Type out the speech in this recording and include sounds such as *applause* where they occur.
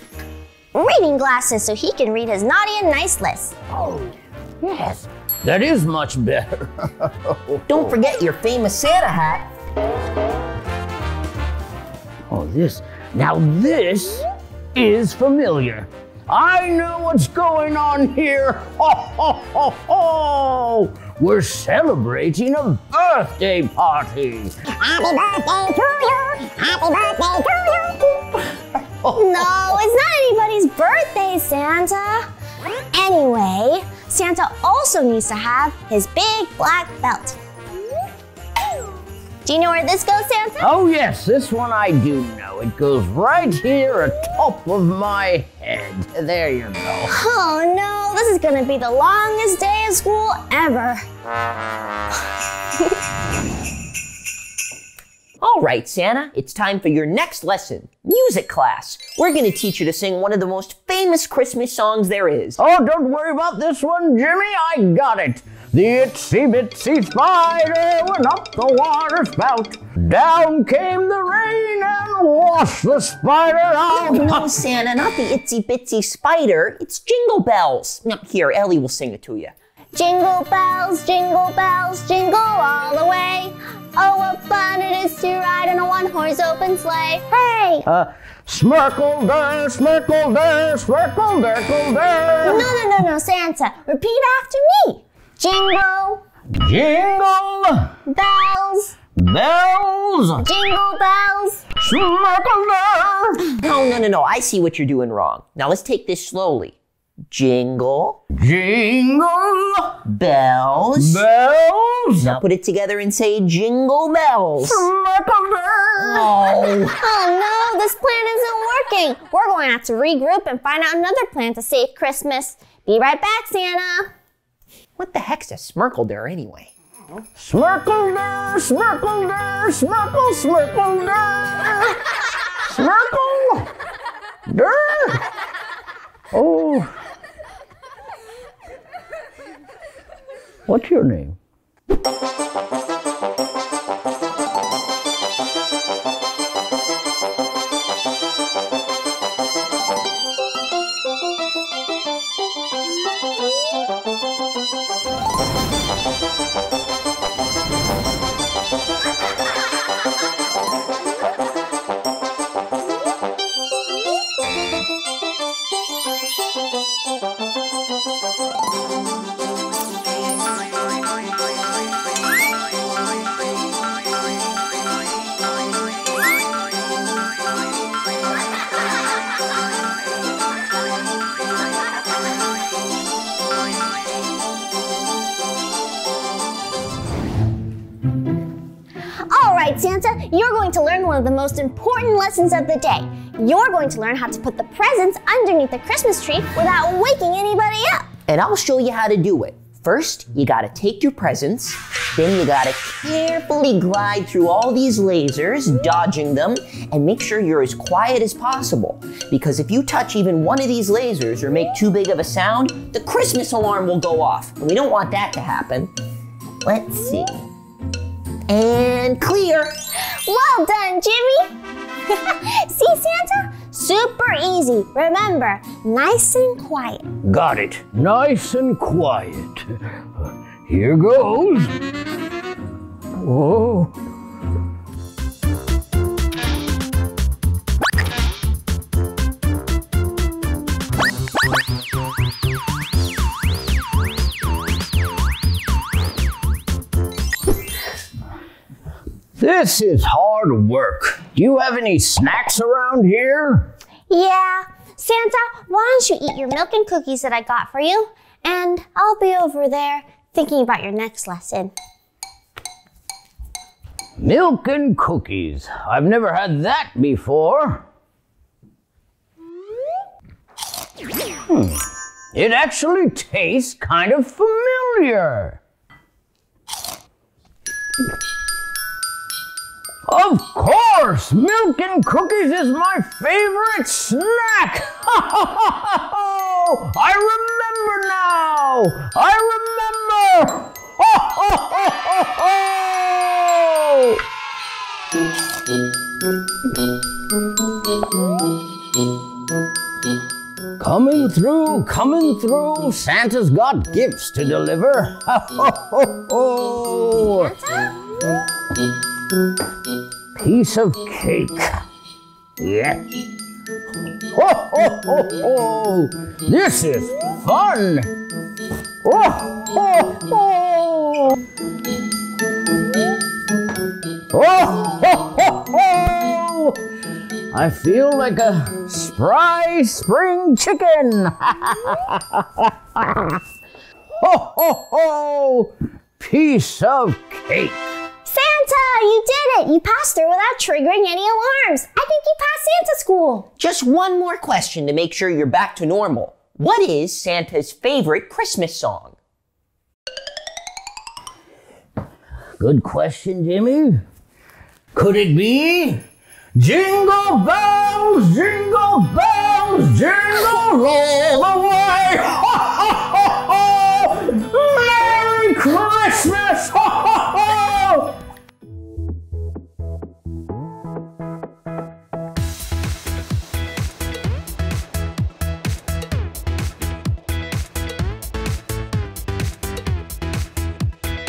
reading glasses so he can read his naughty and nice list. oh, yes. That is much better. *laughs* Don't forget your famous Santa hat. Oh, this. Now, this is familiar. I know what's going on here. Ho, ho, ho, ho! We're celebrating a birthday party. Happy birthday to you! Happy birthday to you! no, it's not anybody's birthday, Santa. Anyway, Santa also needs to have his big black belt. Do you know where this goes, Santa? Oh, yes, this one I do know. It goes right here atop of my head. There you go. Oh no, this is gonna be the longest day of school ever. *laughs* All right, Santa, it's time for your next lesson music class. We're going to teach you to sing one of the most famous Christmas songs there is. Oh, don't worry about this one, Jimmy. I got it. The itsy bitsy spider went up the water spout. Down came the rain and washed the spider out. No, Santa, not the itsy bitsy spider. It's Jingle Bells. Now, here, Ellie will sing it to you. Jingle bells, jingle bells, jingle all the way. Oh, what fun it is to ride in a one-horse open sleigh. Hey! Uh, smirkle there, smirkle there, smirkle there, there. No, no, no, no, Santa. Repeat after me. Jingle Jingle bells, bells, jingle bells. smirkle there. No, no, no, no. I see what you're doing wrong. Now, let's take this slowly. Jingle Jingle bells. bells, Now put it together and say jingle bells. smirkle. Oh. Oh no, this plan isn't working. We're going to have to regroup and find out another plan to save Christmas. Be right back, Santa. What the heck's a smirkle there anyway? Smirkle there, smirkle there, smirkle, smirkle there. *laughs* Smirkle there. Oh. What's your name? Santa, you're going to learn one of the most important lessons of the day. You're going to learn how to put the presents underneath the Christmas tree without waking anybody up. And I'll show you how to do it. First, you gotta take your presents, then you gotta carefully glide through all these lasers, dodging them, and make sure you're as quiet as possible. Because if you touch even one of these lasers or make too big of a sound, the Christmas alarm will go off. And we don't want that to happen. Let's see. And clear. Well done, Jimmy. *laughs* See, Santa? Super easy. Remember, nice and quiet. Got it. Nice and quiet. Here goes. Whoa. This is hard work. Do you have any snacks around here? Yeah. Santa, why don't you eat your milk and cookies that I got for you? And I'll be over there thinking about your next lesson. Milk and cookies. I've never had that before. Hmm. It actually tastes kind of familiar. Of course, milk and cookies is my favorite snack. *laughs* I remember now. I remember. *laughs* Coming through, coming through. Santa's got gifts to deliver. *laughs* Piece of cake. Yeah. Ho, ho, ho, ho! This is fun! Oh, ho, ho! Oh, ho, ho, ho! I feel like a spry spring chicken! *laughs* ho, ho, ho! Piece of cake! Santa, you did it! You passed through without triggering any alarms. I think you passed Santa school. Just one more question to make sure you're back to normal. What is Santa's favorite Christmas song? Good question, Jimmy. Could it be Jingle bells, jingle bells, jingle all the way? Ho, ho, ho, ho! Merry Christmas! Ho, ho, ho!